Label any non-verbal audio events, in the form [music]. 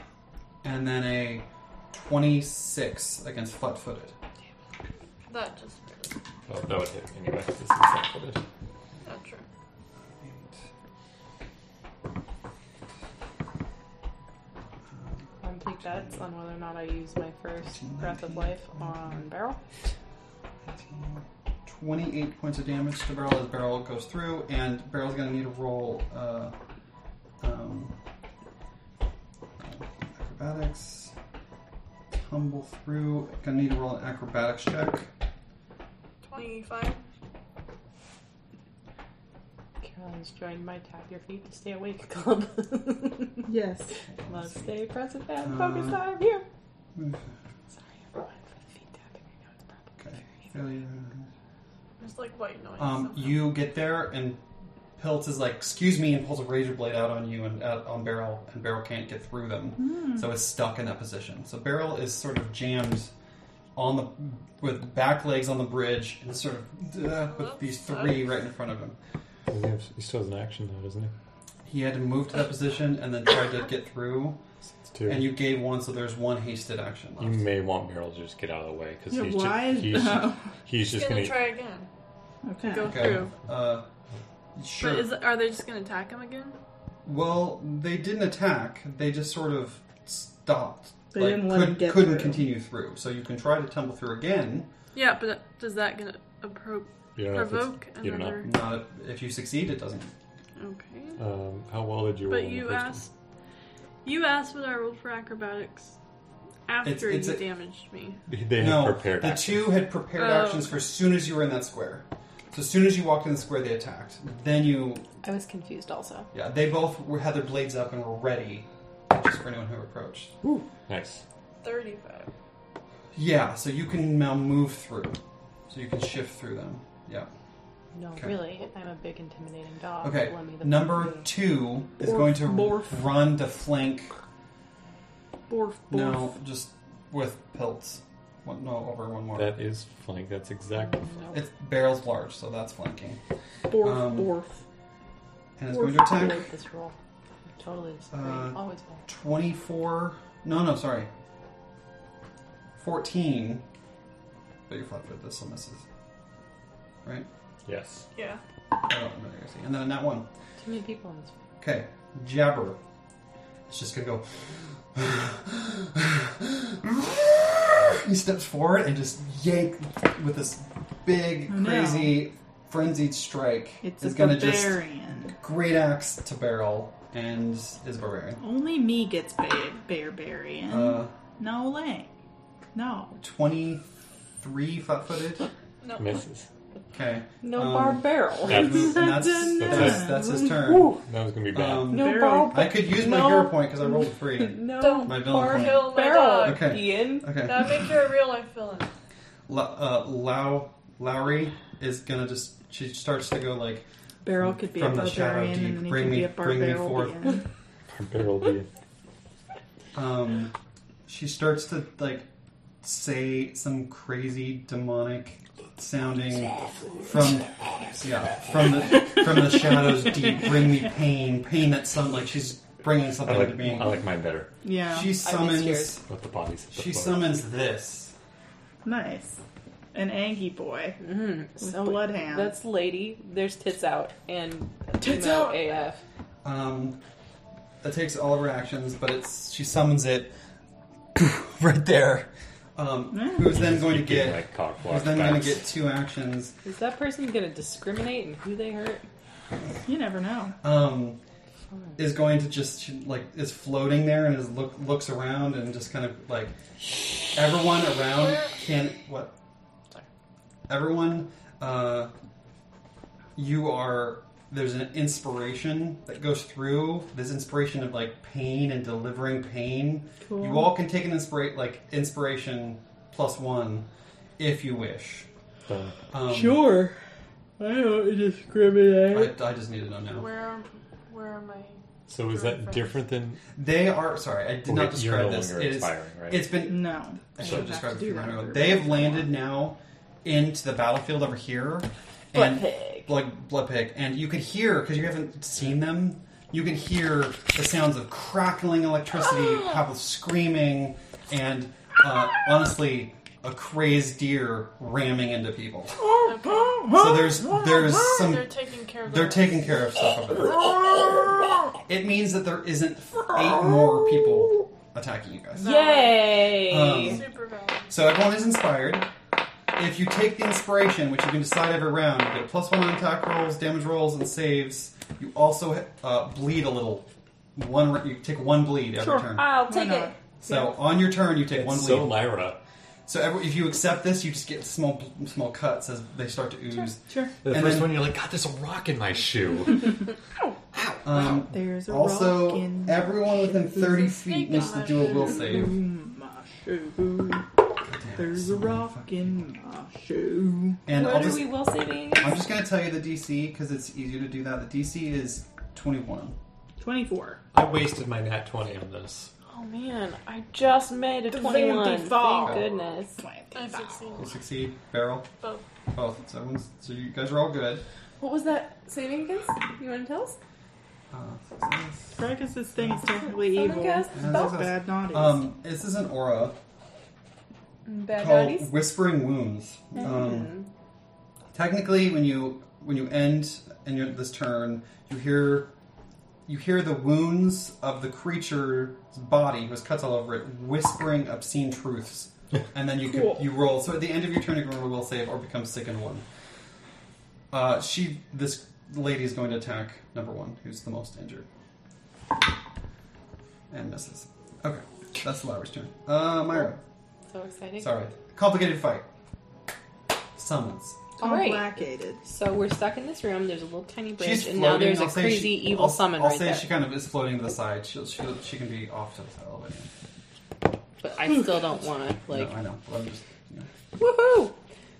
and then a twenty-six against flat-footed. That just barely. Oh, that would hit anyway. This is flat footed. Not true. I take bets on whether or not I use my first breath of life on Barrel. 28 points of damage to barrel as barrel goes through, and barrel's going to need to roll uh, um, acrobatics. Tumble through. Going to need to roll an acrobatics check. 25. Caroline's joined my tap your feet to stay awake club. [laughs] Yes. Must stay present and Uh, focused. I'm here. Okay. Sorry, everyone, for the feet tapping. I know it's probably Failure. It's like white noise. Um, somehow. you get there, and Pilt is like, "Excuse me," and pulls a razor blade out on you and out on barrel, and barrel can't get through them. Hmm. So it's stuck in that position. So Beryl is sort of jammed on the with back legs on the bridge and sort of uh, with these three right in front of him. Does He, have, he still has an action though, doesn't he? He had to move to that position and then tried to get through. It's two. And you gave one, so there's one hasted action You left. may want Beryl to just get out of the way because Yeah, he's, why just, is- he's, oh. he's He's just gonna going try again. [laughs] Okay. Go okay. through. Uh, sure. But is, are they just gonna attack him again? well, they didn't attack. They just sort of stopped. They didn't let could, him get couldn't through. continue through. So you can try to tumble through again. Yeah, but does that gonna appro- You don't know if it's- provoke you don't know. another? Not if you succeed, it doesn't. Okay. Um, how well did you? roll But on the you first one? asked. You asked what I rolled for acrobatics after it's you a- damaged me. They they had no, prepared. the actions. two had prepared Oh. actions for as soon as you were in that square. So as soon as you walked in the square, they attacked. Then you, I was confused also. yeah, they both were, had their blades up and were ready, just for anyone who approached. Nice. 35. Yeah, so you can now move through, so you can shift through them. Yeah. No, Okay. really, I'm a big intimidating dog. Okay. Let me the Number fuck be. two is Borf, going to borf. run to flank. Borf, borf. No, just with pelts. One, no, over one more. That is flank. That's exactly. Flank. It's barrels large, so that's flanking, Borf, um, borf. and it's Borf, going to I attack. hate this roll. I totally disagree. Uh, Always will. 24. No, no, sorry. 14. But you're flat footed, that still misses. Right? Oh, Yes. Yeah. I don't remember the AC. And then that one. Too many people in this Okay, Jabber. It's just gonna go. [sighs] he steps forward and just yank with this big, Oh, no. crazy, frenzied strike. It's He's a gonna barbarian. just great axe to barrel and is barbarian. Only me gets ba- barbarian. Uh, no way. No. 23 flat footed. No. Misses. Okay. No Um, bar barrel. That's, And that's, that's, that's his turn. Woo. that was gonna be bad. Um, No barrel. bar I could use my No. hero point because I rolled a three. [laughs] No Don't My bar villain point. kill my barrel, dog. Okay. Ian. Okay. That makes you a real life villain. L- uh, Lau- Lowry is gonna just. She starts to go like, Barrel could be From a the shadow barbarian, deep, and then he bring could me- be a bring me barbarian. Barrel be um, she starts to like say some crazy demonic sounding from yeah from the from the shadows deep bring me pain pain that some like she's bringing I something to like, being I like mine better [laughs] Yeah. she scared. summons with the bodies. at the she floor. summons this nice. An Angie boy. Mm, so blood hands. That's lady. There's tits out and Tits emo out. AF. um that takes all of her actions but it's she summons it [coughs] right there um Mm. who's then going to You can, get like cock who's block then going to backs. get two actions Is that person gonna discriminate in who they hurt? You never know. um, is going to just like is floating there and is look looks around and just kind of like everyone around can what everyone uh, you are there's an inspiration that goes through this inspiration of like pain and delivering pain Cool. you all can take an inspira- like inspiration plus one if you wish Done. um, Sure. I don't discriminate. I, I just need to know now Where are, where are my So is that different than? They are sorry. I did Well, not wait, you're describe no this. longer It is, expiring, right? It's been. No. I You'd should have have described to it. do that Right over they have everyone. landed now into the battlefield over here, and pig. like blood pig, and you could hear because you haven't seen them. You can hear the sounds of crackling electricity, people screaming, and uh, honestly, a crazed deer ramming into people. Oh, So there's there's some They're taking care of they're their- taking care of stuff over there. It means that there isn't eight more people attacking you guys. Yay! Um, super valid. So everyone is inspired. If you take the inspiration, which you can decide every round, you get a plus one on attack rolls, damage rolls, and saves. You also uh, bleed a little. One ra- you take one bleed every turn. I'll Why take not? it. So on your turn, you take one It's bleed. so Lyra. so every, if you accept this, you just get small small cuts as they start to ooze. Sure. The And first then- one, you're like, God, there's a rock in my shoe. Um, There's a rock also, in everyone within thirty feet Snake needs to do a will save. my shoe. There's a rock in my shoe. And Where I'll do just, we will saving? I'm just going to tell you the DC because it's easier to do that. The DC is 21. 24. I wasted my nat twenty on this. Oh man, I just made a The 21. vamp fall. Thank goodness. I succeed. Will succeed. Barrel. Both. Both. So, everyone's, so you guys are all good. What was that saving against? You want to tell us? Uh, success. Because this thing is technically evil. Guess. And That's success. bad naughties. Um, this is an aura Bad Hmm, called daddies? Whispering Wounds. Mm-hmm. Um, technically, when you when you end in your, this turn, you hear you hear the wounds of the creature's body, whose cuts all over it, whispering obscene truths, and then you Cool. can, you roll. So at the end of your turn, you can roll a will save or become sick in one. Uh, she this lady is going to attack number one, who's the most injured, and misses. Okay, that's Lyra's turn. Uh, Myra. So exciting. Sorry. Complicated fight. Summons. Alright, Complicated. so we're stuck in this room. There's a little tiny bridge, She's and floating. now there's I'll a say crazy she, evil I'll, summon I'll right say there. she kind of is floating to the side. She'll, she'll, she can be off to the side a little bit. But I still don't want to, like, [laughs] no, I know. Well, I'm just, you know. woohoo!